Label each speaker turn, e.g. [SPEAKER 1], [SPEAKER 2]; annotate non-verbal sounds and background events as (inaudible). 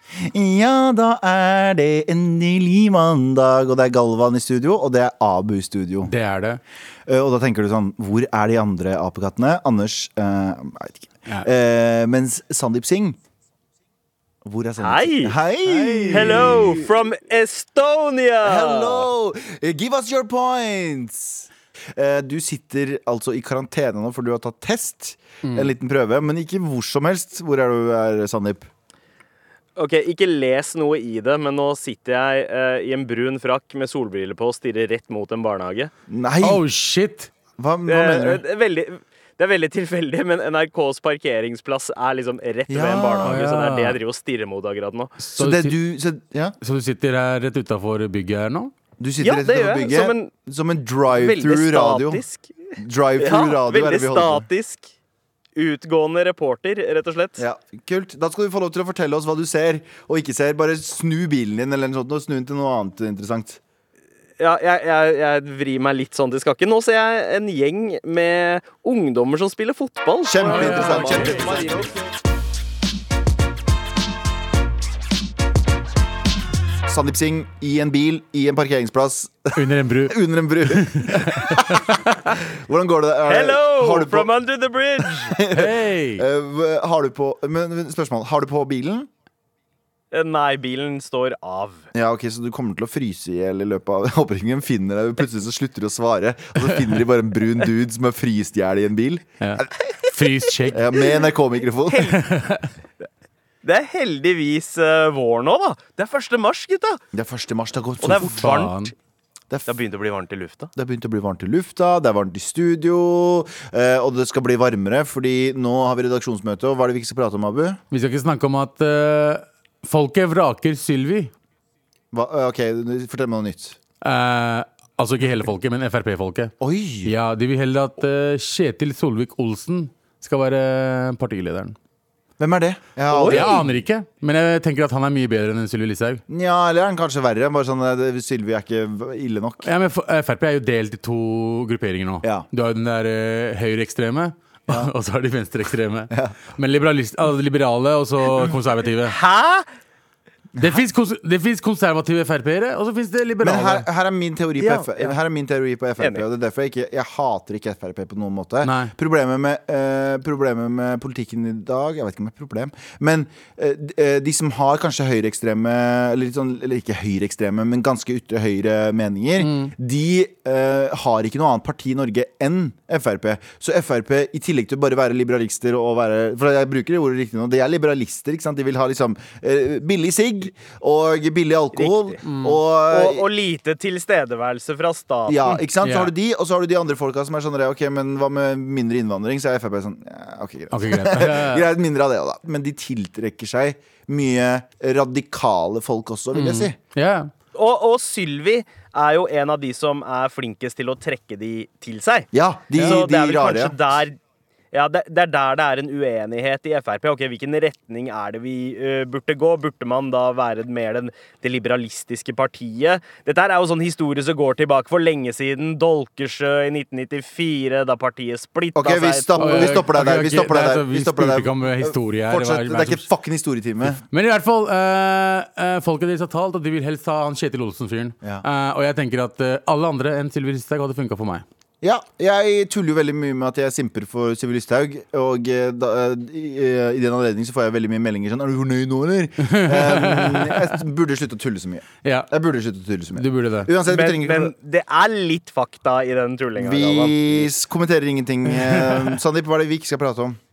[SPEAKER 1] Ja, da er det endelig mandag, og det er Galvan i studio, og det er Abu i studio.
[SPEAKER 2] Det er det.
[SPEAKER 1] Eh, Og da tenker du sånn, hvor er de andre apekattene? Anders, eh, jeg vet ikke.
[SPEAKER 2] Ja.
[SPEAKER 1] Eh, mens Sandeep Singh Hvor er Sandeep Singh?
[SPEAKER 3] Hei!
[SPEAKER 1] Hei!
[SPEAKER 3] Hello from Estonia!
[SPEAKER 1] Hello! Eh, Give us your points! Eh, Du sitter altså i karantene nå, for du har tatt test. En liten prøve, men ikke hvor som helst. Hvor er du, er, Sandeep?
[SPEAKER 3] Ok, Ikke les noe i det, men nå sitter jeg eh, i en brun frakk med solbriller på og stirrer rett mot en barnehage.
[SPEAKER 1] Nei!
[SPEAKER 2] Oh shit!
[SPEAKER 1] Hva, hva
[SPEAKER 3] Eh,
[SPEAKER 1] mener du?
[SPEAKER 3] det, er veldig, det er veldig tilfeldig, men NRKs parkeringsplass er liksom rett ved en
[SPEAKER 1] Ja,
[SPEAKER 3] barnehage. Så det
[SPEAKER 2] ja.
[SPEAKER 3] er det jeg driver og stirrer mot akkurat nå.
[SPEAKER 1] Så det er du så, Ja?
[SPEAKER 2] så du sitter her rett utafor bygget her nå?
[SPEAKER 1] Du
[SPEAKER 3] Ja,
[SPEAKER 1] sitter rett
[SPEAKER 3] det
[SPEAKER 1] utenfor
[SPEAKER 3] gjør jeg,
[SPEAKER 1] bygget.
[SPEAKER 3] som
[SPEAKER 1] Som
[SPEAKER 3] en-
[SPEAKER 1] en, drive-through
[SPEAKER 3] Veldig
[SPEAKER 1] radio.
[SPEAKER 3] statisk.
[SPEAKER 1] Drive-through
[SPEAKER 3] Ja,
[SPEAKER 1] radio er det
[SPEAKER 3] veldig
[SPEAKER 1] vi holder på med.
[SPEAKER 3] statisk. Utgående reporter, rett og slett.
[SPEAKER 1] Ja, kult. Da skal du få lov til å fortelle oss hva du ser og ikke ser. Bare snu bilen din eller noe sånt, og snu den til noe annet interessant.
[SPEAKER 3] ja, jeg, jeg, jeg vrir meg litt sånn til skakken. Nå ser jeg en gjeng med ungdommer som spiller fotball.
[SPEAKER 1] Kjempeinteressant.
[SPEAKER 3] Ja, ja, ja.
[SPEAKER 1] Sandeep Singh i en bil i en parkeringsplass (laughs)
[SPEAKER 2] Under en bru.
[SPEAKER 1] under en bru. (laughs) Hvordan går det? Er- har
[SPEAKER 3] Hello
[SPEAKER 1] du på,
[SPEAKER 3] from under the
[SPEAKER 1] (laughs)
[SPEAKER 3] bridge!
[SPEAKER 2] Hey!
[SPEAKER 1] Eh, hva- har du på men, men Spørsmål. Har du på bilen?
[SPEAKER 3] Eh, Nei, bilen står av.
[SPEAKER 1] Ja, ok, Så du kommer til å fryse i hjel i løpet av (laughs) oppringningen? Finner deg, Plutselig så slutter du å svare, og så finner de bare en brun dude som er fryst i hjel i en bil.
[SPEAKER 2] Ja. Frys shake.
[SPEAKER 1] Ja, med NRK-mikrofon.
[SPEAKER 3] Det er heldigvis eh, vår nå, da. Det er 1. mars, gutta.
[SPEAKER 1] Det er 1. mars. Det har gått
[SPEAKER 3] Og
[SPEAKER 1] så
[SPEAKER 3] det er
[SPEAKER 1] fort.
[SPEAKER 2] Faen.
[SPEAKER 3] varmt.
[SPEAKER 1] Det er
[SPEAKER 3] Det har begynt å bli varmt i lufta.
[SPEAKER 1] Det har begynt å bli varmt i lufta, det er varmt i studio, eh, og det skal bli varmere, fordi nå har vi redaksjonsmøte, og hva er det vi ikke skal prate om, Abu?
[SPEAKER 2] Vi skal ikke snakke om at eh, folket vraker Sylvi.
[SPEAKER 1] Hva, eh, ok, fortell meg noe nytt.
[SPEAKER 2] Eh, altså ikke hele folket, men Frp-folket.
[SPEAKER 1] Oi!
[SPEAKER 2] Ja, De vil heller at eh, Kjetil Solvik-Olsen skal være eh, partilederen.
[SPEAKER 1] Hvem er det? Ja,
[SPEAKER 2] Jeg aner ikke, men jeg tenker at han er mye bedre enn Sylvi Listhaug.
[SPEAKER 1] ja eller er han kanskje verre? Bare sånn, eh, det- Sylvi er ikke ille nok.
[SPEAKER 2] Ja, men for- eh, Frp er jo delt i to grupperinger nå.
[SPEAKER 1] Ja.
[SPEAKER 2] Du har jo den der eh, høyreekstreme, (laughs) og så har de venstreekstreme. Men liberalist, ah, liberale og så konservative.
[SPEAKER 3] Hæ?
[SPEAKER 2] Det fins kons det finnes konservative Frp-ere, og så fins det
[SPEAKER 1] Men
[SPEAKER 2] liberale.
[SPEAKER 1] her, her er min teori på,
[SPEAKER 3] Ja,
[SPEAKER 1] F her er min teori på Frp,
[SPEAKER 3] Enig.
[SPEAKER 1] og det er derfor jeg ikke Jeg hater ikke Frp på noen måte.
[SPEAKER 2] Nei.
[SPEAKER 1] Problemet, med, eh, problemet med politikken i dag Jeg vet ikke om det er et problem, men eh, d- eh, de som har kanskje høyreekstreme eller, litt sånn, eller ikke høyreekstreme, men ganske ytre høyre meninger,
[SPEAKER 2] Mm.
[SPEAKER 1] de eh, har ikke noe annet parti i Norge enn Frp. Så Frp, i tillegg til å bare være liberalister og være For jeg bruker det ordet riktig nå, de er liberalister, ikke sant? De vil ha liksom eh, billig sigg og billig alkohol
[SPEAKER 3] Riktig.
[SPEAKER 2] Mm.
[SPEAKER 1] og
[SPEAKER 3] Og, og lite tilstedeværelse fra staten.
[SPEAKER 1] ja, ikke sant? Så
[SPEAKER 2] Ja.
[SPEAKER 1] har du de, og så har du de andre folka som er sånn Ok, men hva med mindre innvandring? Så er Frp sånn ja, Ok, greit.
[SPEAKER 2] Ok, greit.
[SPEAKER 1] (laughs) greit. Mindre av det, da. Men de tiltrekker seg mye radikale folk også,
[SPEAKER 2] Mm.
[SPEAKER 1] vil jeg si.
[SPEAKER 2] Ja.
[SPEAKER 3] Og, og Sylvi er jo en av de som er flinkest til å trekke de til seg.
[SPEAKER 1] Ja, de,
[SPEAKER 3] Så det
[SPEAKER 1] de
[SPEAKER 3] er vel
[SPEAKER 1] rare.
[SPEAKER 3] kanskje der ja, det, det er der det er en uenighet i Frp. Ok, Hvilken retning er det vi eh, burde gå? Burde man da være mer den, det liberalistiske partiet? Dette her er jo sånn historie som går tilbake for lenge siden. Dolkesjø i 1994, da partiet splitta
[SPEAKER 1] Ok, vi
[SPEAKER 3] seg.
[SPEAKER 1] stopper, vi stopper deg
[SPEAKER 2] Ok,
[SPEAKER 1] der. Vi
[SPEAKER 2] ok,
[SPEAKER 1] stopper
[SPEAKER 2] nei,
[SPEAKER 1] deg der.
[SPEAKER 2] altså, vi spurte ikke om historie her,
[SPEAKER 1] Fortsett.
[SPEAKER 2] det var-
[SPEAKER 1] Det er ikke fucking historietime.
[SPEAKER 2] Men i hvert fall, eh, eh, folket deres har talt, og de vil helst ha han Kjetil Olsen-fyren.
[SPEAKER 1] Ja.
[SPEAKER 2] Eh, og jeg tenker at eh, alle andre enn Sylvi Listhaug hadde funka for meg.
[SPEAKER 1] Ja, jeg tuller jo veldig mye med at jeg simper for Sylvi Listhaug. Og eh, da, eh, i, eh, i den anledning så får jeg veldig mye meldinger sånn Er du fornøyd nå,
[SPEAKER 2] (laughs)
[SPEAKER 1] eller? Eh, jeg burde slutte å tulle så mye.
[SPEAKER 2] Ja,
[SPEAKER 1] Jeg burde slutte å tulle så mye.
[SPEAKER 2] du burde det.
[SPEAKER 1] Uansett, vi
[SPEAKER 3] Men,
[SPEAKER 1] trenger ikke
[SPEAKER 3] men det er litt fakta i den tullinga. Galvan.
[SPEAKER 1] Vi s- kommenterer
[SPEAKER 3] (laughs)
[SPEAKER 1] ingenting. Eh, Sandeep, hva er det vi ikke skal prate om?